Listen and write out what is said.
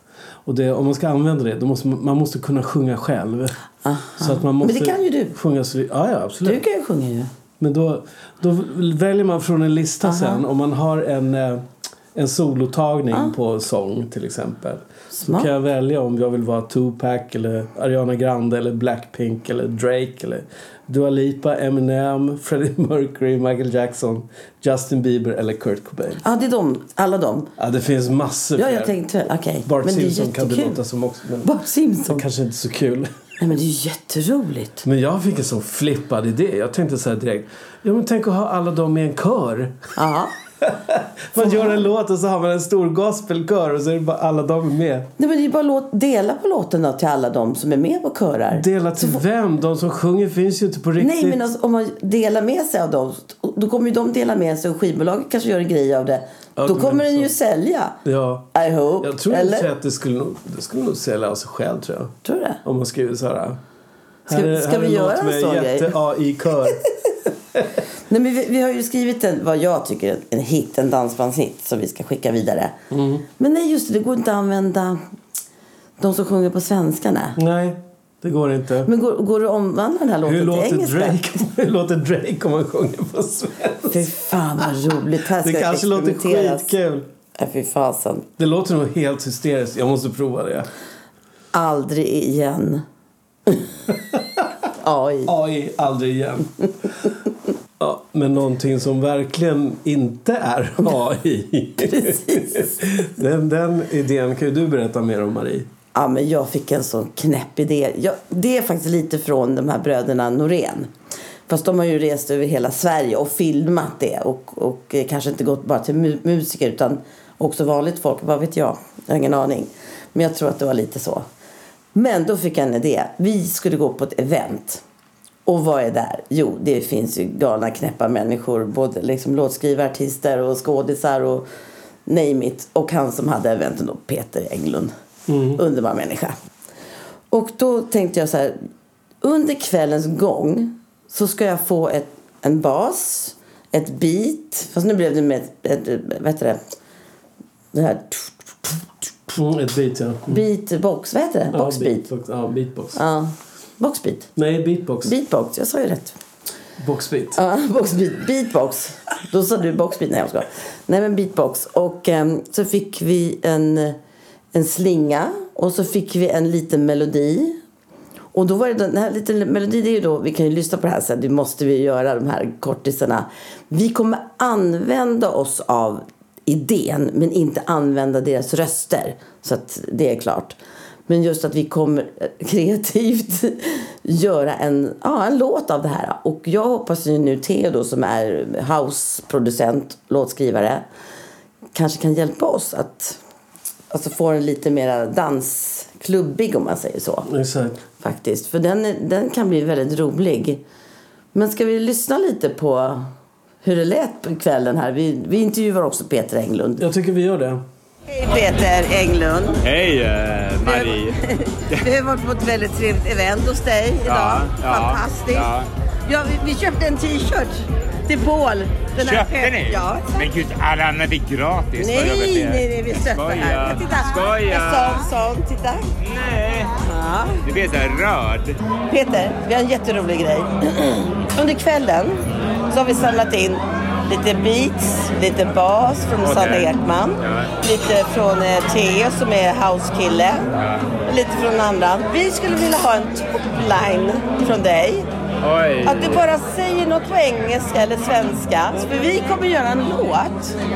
Och det, om man ska använda det, då måste man, man måste kunna sjunga själv. Ah. Så att man Men måste det kan ju du. Sjunga så, ja, ja, absolut. Du kan ju sjunga ju. Men då, då väljer man från en lista sen. Om man har en, eh, en solotagning på sång till exempel. Smart. Så kan jag välja om jag vill vara Tupac eller Ariana Grande eller Blackpink eller Drake eller Dua Lipa, Eminem, Freddie Mercury, Michael Jackson, Justin Bieber eller Kurt Cobain. Ja, det är de. Alla de. Ja, det finns massor Ja, fler. jag tänkte väl. Okej. Bart Men det är Simpson kan det jättekul. låta som också. Men Bart Simpson. kanske inte så kul. Nej, men det är ju jätteroligt. Men jag fick en sån flippad idé. Jag tänkte så här direkt. Ja, men tänk att ha alla dem i en kör. Ja. Man gör en låt och så har man en stor gospelkör och så är det bara alla de är med. Nej, men det är bara låt, dela på låten då till alla de som är med på körar. Dela till vem? De som sjunger finns ju inte på riktigt. Nej, men alltså, om man delar med sig av dem, då kommer ju de dela med sig och skivbolaget kanske gör en grej av det. Ja, då men kommer den så- ju sälja. Ja. I hope. Jag tror Eller? Eller? att det skulle, nog, det skulle nog sälja av sig själv tror jag. Tror du det? Om man skriver så här. Ska- här är- ska här är vi en låt göra en med sån grej? jätte-AI-kör. Nej, men vi, vi har ju skrivit en, vad jag tycker, en hit, en dansbandshit som vi ska skicka vidare. Mm. Men nej, just det, det går inte att använda de som sjunger på svenska. Nej. Nej, det går inte. Men går, går det att omvandla den här låten Hur låter, till engelska? Drake, hur låter Drake om man sjunger på svenska? Fy fan vad roligt. Här Det ska kanske låter experimenteras. skitkul. Nej, fy fasen. Det låter nog helt hysteriskt. Jag måste prova det. Aldrig igen. AI. AI, aldrig igen. Ja, men någonting som verkligen inte är AI. Precis. Den, den idén kan ju du berätta mer om, Marie. Ja, men jag fick en sån knäpp idé. Jag, det är faktiskt lite från de här bröderna Norén. Fast de har ju rest över hela Sverige och filmat det. Och, och eh, kanske inte gått bara till mu- musiker utan också vanligt folk. Vad vet jag? Jag har ingen aning. Men jag tror att det var lite så. Men då fick jag en idé. Vi skulle gå på ett event. Och vad är där? Jo, det finns ju galna knäppa människor. Både liksom låtskrivare, artister och skådisar och name it. Och han som hade eventen då, Peter Englund. Mm. Underbar människa. Och då tänkte jag så här. Under kvällens gång så ska jag få ett, en bas, ett beat. Fast nu blev det med ett, ett vad heter det? Det här Mm, ett beat, ja. Mm. beatbox, vad heter det? Ja, Boxbeat. beatbox. Ja, beatbox. Ja, boxbeat. Nej, beatbox. Beatbox, jag sa ju rätt. Boxbeat. Ja, boxbeat, beatbox. Då sa du boxbeat. Nej, jag skojar. Nej, men beatbox. Och ehm, så fick vi en, en slinga och så fick vi en liten melodi. Och då var det den här liten melodin, det är ju då, vi kan ju lyssna på det här sen, det måste vi göra de här kortisarna. Vi kommer använda oss av idén men inte använda deras röster. Så att det är klart. Men just att vi kommer kreativt göra en, ja, en låt av det här. Och jag hoppas ju nu Theo då, som är houseproducent, låtskrivare, kanske kan hjälpa oss att alltså, få en lite mer dansklubbig om man säger så. Exakt. Faktiskt. För den, är- den kan bli väldigt rolig. Men ska vi lyssna lite på hur det lät på kvällen här? Vi, vi intervjuar också Peter Englund. Jag tycker vi gör det. Hej Peter Englund! Hej eh, Marie! Vi har varit på ett väldigt trevligt event hos dig idag. Ja, ja, Fantastiskt. Ja. ja. vi, vi köpte en t-shirt till Paul. Den här Köpte fem- ni? Ja. Men gud, alla andra fick gratis. Nej, vad jag vet nej, det. nej, vi stöttar här. Skoja! Titta, Skoja! en sån, sån, titta. Nej! Ja. Du blir så här rörd. Peter, vi har en jätterolig grej. Under kvällen så har vi samlat in lite beats, lite bas från Okej. Sanna Ekman, Ja. lite från eh, Theo som är housekille, lite från andra. Vi skulle vilja ha en topline från dig. Oj! Att du bara säger något på engelska eller svenska. För vi kommer göra en låt.